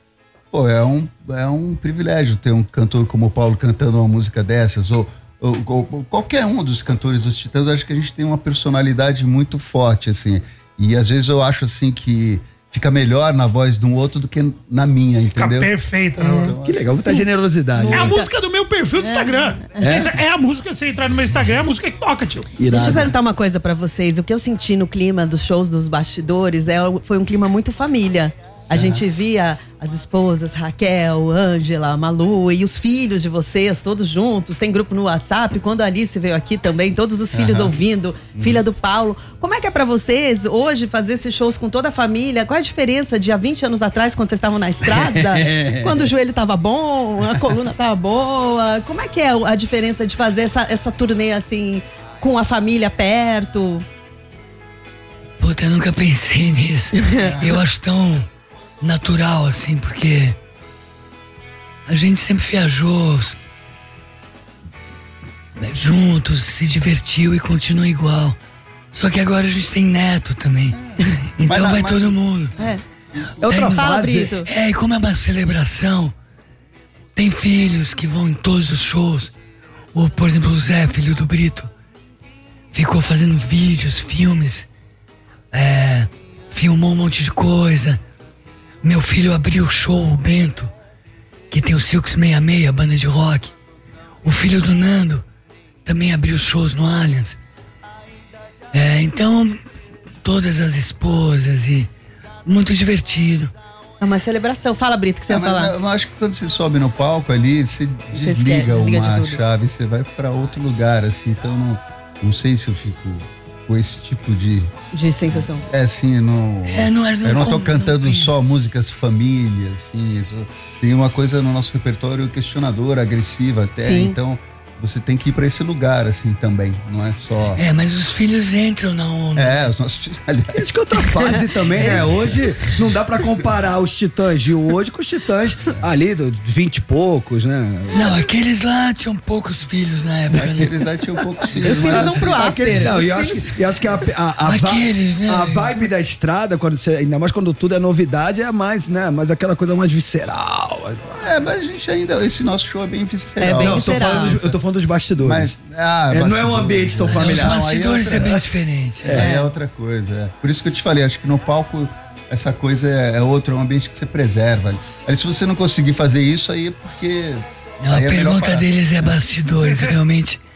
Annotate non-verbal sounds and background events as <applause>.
Pô, é um, é um privilégio ter um cantor como o Paulo cantando uma música dessas, ou, ou- ou qualquer um dos cantores dos Titãs, acho que a gente tem uma personalidade muito forte, assim. E às vezes eu acho, assim, que fica melhor na voz de um outro do que na minha, Fica entendeu? perfeita. Então, Que legal, muita generosidade. É a música do meu perfil do Instagram. Você É? entra- É a música, você entrar no meu Instagram, é a música que toca, tio. Deixa eu perguntar uma coisa pra vocês. O que eu senti no clima dos shows dos bastidores é, foi um clima muito família. A gente via as esposas, Raquel, Ângela, Malu e os filhos de vocês, todos juntos. Tem grupo no WhatsApp. Quando a Alice veio aqui também, todos os filhos Aham. ouvindo, filha do Paulo. Como é que é pra vocês hoje fazer esses shows com toda a família? Qual é a diferença de há 20 anos atrás, quando vocês estavam na estrada? <laughs> quando o joelho tava bom, a coluna tava boa? Como é que é a diferença de fazer essa, essa turnê assim, com a família perto? Puta, eu nunca pensei nisso. <laughs> Eu acho tão natural assim, porque a gente sempre viajou né, juntos, se divertiu e continua igual. Só que agora a gente tem neto também. <laughs> Então vai mas- todo mundo. É. É outra Tem- fase. Brito. É, e como é uma celebração, tem filhos que vão em todos os shows. Ou, por exemplo, o Zé, filho do Brito, ficou fazendo vídeos, filmes, é, filmou um monte de coisa. Meu filho abriu o show, o Bento, que tem o Silks 66, a banda de rock. O filho do Nando também abriu shows no Allianz. É, então, todas as esposas e muito divertido. É uma celebração. Fala, Brito, o que você Ah, ia mas falar. eu- acho que quando você sobe no palco ali, você esquece, desliga, desliga de uma tudo. chave, você vai pra outro lugar, assim. Então, não, não sei se eu fico com esse tipo de. De sensação. É assim, não. É, não é- não eu não tô cantando só músicas família, assim. isso- tem uma coisa no nosso repertório questionadora, agressiva até. Sim. Então, você tem que ir pra esse lugar, assim, também. Não é só. É, mas os filhos entram na onda. É, os nossos filhos. <laughs> Aliás, Acho que outra fase também, né? <laughs> Hoje não dá pra comparar os titãs de hoje com os titãs ali dos 20 e poucos, né? Não, aqueles lá tinham poucos filhos na época. né? Aqueles lá tinham poucos filhos. Os filhos vão pro after. Aquele- não, e eu acho, filhos- que, eu acho que a, a, a, Aqueles, né? a vibe da estrada, quando você, ainda mais quando tudo é novidade, é mais, né? Mas aquela coisa mais visceral. É, mas a gente ainda. Esse nosso show é bem visceral. É bem Não, eu tô, visceral. falando eu tô falando dos bastidores. Mas, ah, É, não é um bastidores. ambiente tão Os familiar. Não, aí bastidores outra- é bem diferente. É, é outra coisa. é. Por isso que eu te falei, acho que no palco essa coisa é, é outro, é um ambiente que você preserva. Aí se você não conseguir fazer isso, aí é porque. Não, a é pergunta deles é bastidores, realmente.